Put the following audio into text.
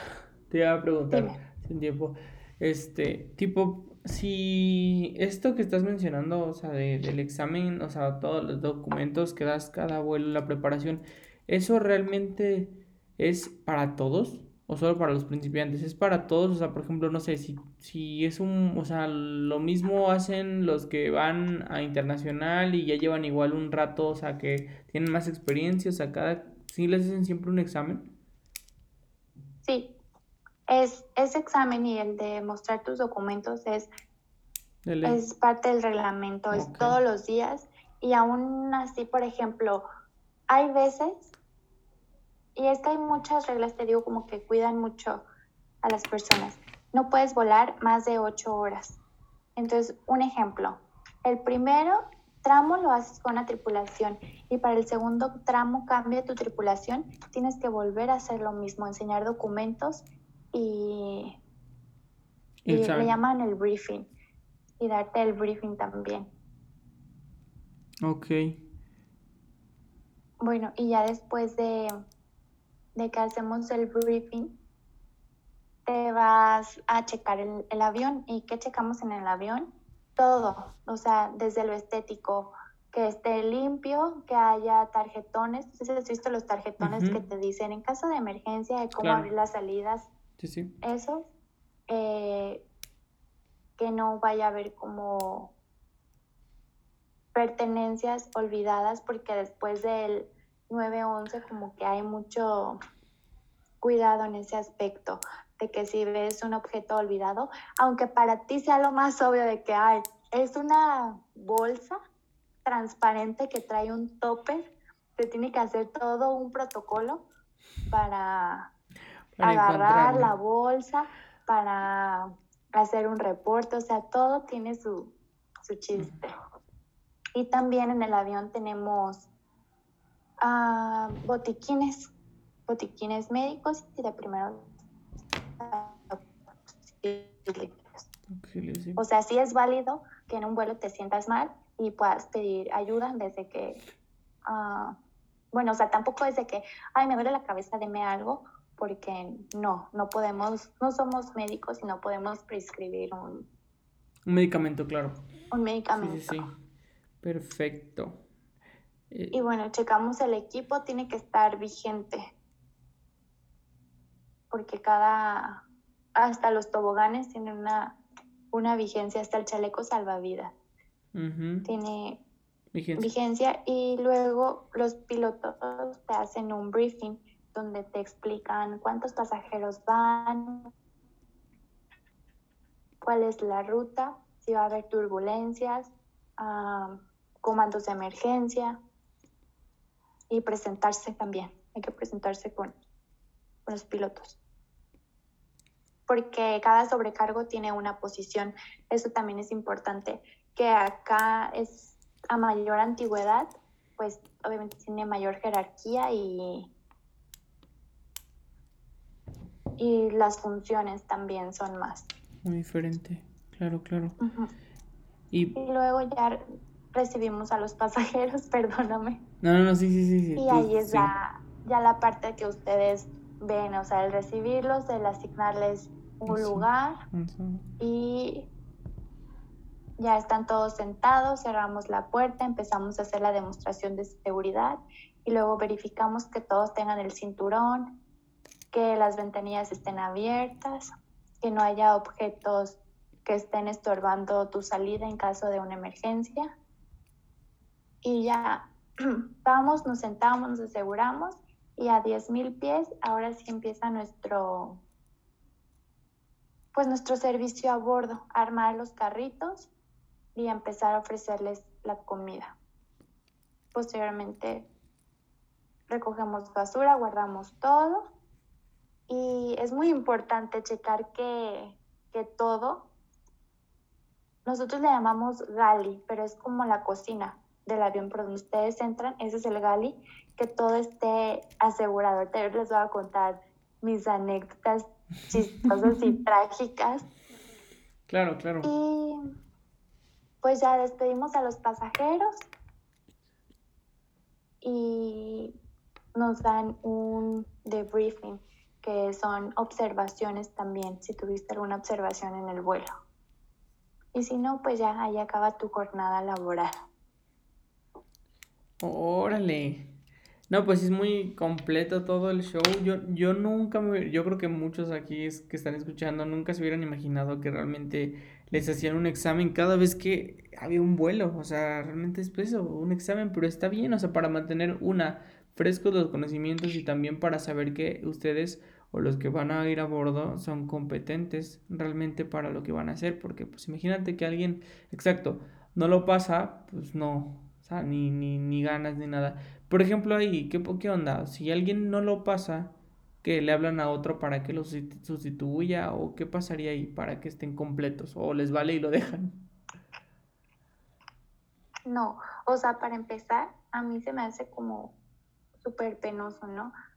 te iba a preguntar sin tiempo, este, tipo, si esto que estás mencionando, o sea, del examen, o sea, todos los documentos que das cada vuelo, la preparación, ¿eso realmente es para todos? ¿O solo para los principiantes? Es para todos, o sea, por ejemplo, no sé, si, si es un, o sea, lo mismo hacen los que van a internacional y ya llevan igual un rato, o sea, que tienen más experiencia, o sea, cada, ¿sí les hacen siempre un examen? Sí, es, ese examen y el de mostrar tus documentos es, es parte del reglamento, es todos los días y aún así, por ejemplo, hay veces, y es que hay muchas reglas, te digo, como que cuidan mucho a las personas. No puedes volar más de ocho horas. Entonces, un ejemplo, el primero tramo lo haces con una tripulación y para el segundo tramo cambia tu tripulación, tienes que volver a hacer lo mismo, enseñar documentos y, le llaman el briefing y darte el briefing también. Ok. Bueno, y ya después de, de que hacemos el briefing, te vas a checar el, el, avión. ¿Y qué checamos en el avión? Todo, o sea, desde lo estético, que esté limpio, que haya tarjetones. Entonces, has visto los tarjetones que te dicen en caso de emergencia de cómo abrir las salidas Sí, sí. Eso, eh, que no vaya a haber como pertenencias olvidadas, porque después del 9-11 como que hay mucho cuidado en ese aspecto, de que si ves un objeto olvidado, aunque para ti sea lo más obvio de que hay, es una bolsa transparente que trae un topper, se tiene que hacer todo un protocolo para agarrar la bolsa para hacer un reporte, o sea, todo tiene su, chiste. Y también en el avión tenemos ah, botiquines, botiquines médicos y de primero. O sea, sí es válido que en un vuelo te sientas mal y puedas pedir ayuda desde que, ah, bueno, o sea, tampoco es de que, ay, me duele la cabeza, deme algo, porque no, no podemos, no somos médicos y no podemos prescribir un... Un medicamento, claro. Un medicamento. Sí, sí, Perfecto. Eh, y bueno, checamos el equipo, tiene que estar vigente. Porque cada, hasta los toboganes tienen una, una vigencia, hasta el chaleco salvavidas. Tiene vigencia. vigencia y luego los pilotos te hacen un briefing donde te explican cuántos pasajeros van, cuál es la ruta, si va a haber turbulencias, comandos de emergencia y presentarse también. Hay que presentarse con, con los pilotos. Porque cada sobrecargo tiene una posición. Eso también es importante. Que acá es a mayor antigüedad, pues obviamente tiene mayor jerarquía y y las funciones también son más. Muy diferente, claro, claro. y... luego ya recibimos a los pasajeros, perdóname. No, no, no, sí, sí, sí. Y ahí es ya, la parte que ustedes ven, o sea, el recibirlos, el asignarles un lugar y ya están todos sentados, cerramos la puerta, empezamos a hacer la demostración de seguridad y luego verificamos que todos tengan el cinturón, que las ventanillas estén abiertas, que no haya objetos que estén estorbando tu salida en caso de una emergencia. Y ya vamos, nos sentamos, nos aseguramos y a 10.000 pies ahora sí empieza nuestro pues nuestro servicio a bordo, armar los carritos y empezar a ofrecerles la comida. Posteriormente recogemos basura, guardamos todo y es muy importante checar que, todo, nosotros le llamamos gali, pero es como la cocina del avión por donde ustedes entran, ese es el gali, que todo esté asegurado. Ahorita les voy a contar mis anécdotas chistosas y trágicas. Claro, claro. Y pues ya despedimos a los pasajeros y nos dan un debriefing, que son observaciones también, si tuviste alguna observación en el vuelo. Y si no, pues ya ahí acaba tu jornada laboral. Órale. No, pues es muy completo todo el show. Yo, yo nunca me, yo creo que muchos aquí que están escuchando nunca se hubieran imaginado que realmente les hacían un examen cada vez que había un vuelo. O sea, realmente es eso, un examen, pero está bien, o sea, para mantener una frescos los conocimientos y también para saber que ustedes o los que van a ir a bordo son competentes realmente para lo que van a hacer, porque pues imagínate que alguien, exacto, no lo pasa, pues no, o sea, ni, ni, ni ganas ni nada. Por ejemplo, ahí, ¿qué, ¿qué onda? Si alguien no lo pasa, que le hablan a otro para que lo sustituya o qué pasaría ahí para que estén completos o les vale y lo dejan. No, o sea, para empezar, a mí se me hace como súper penoso, ¿no?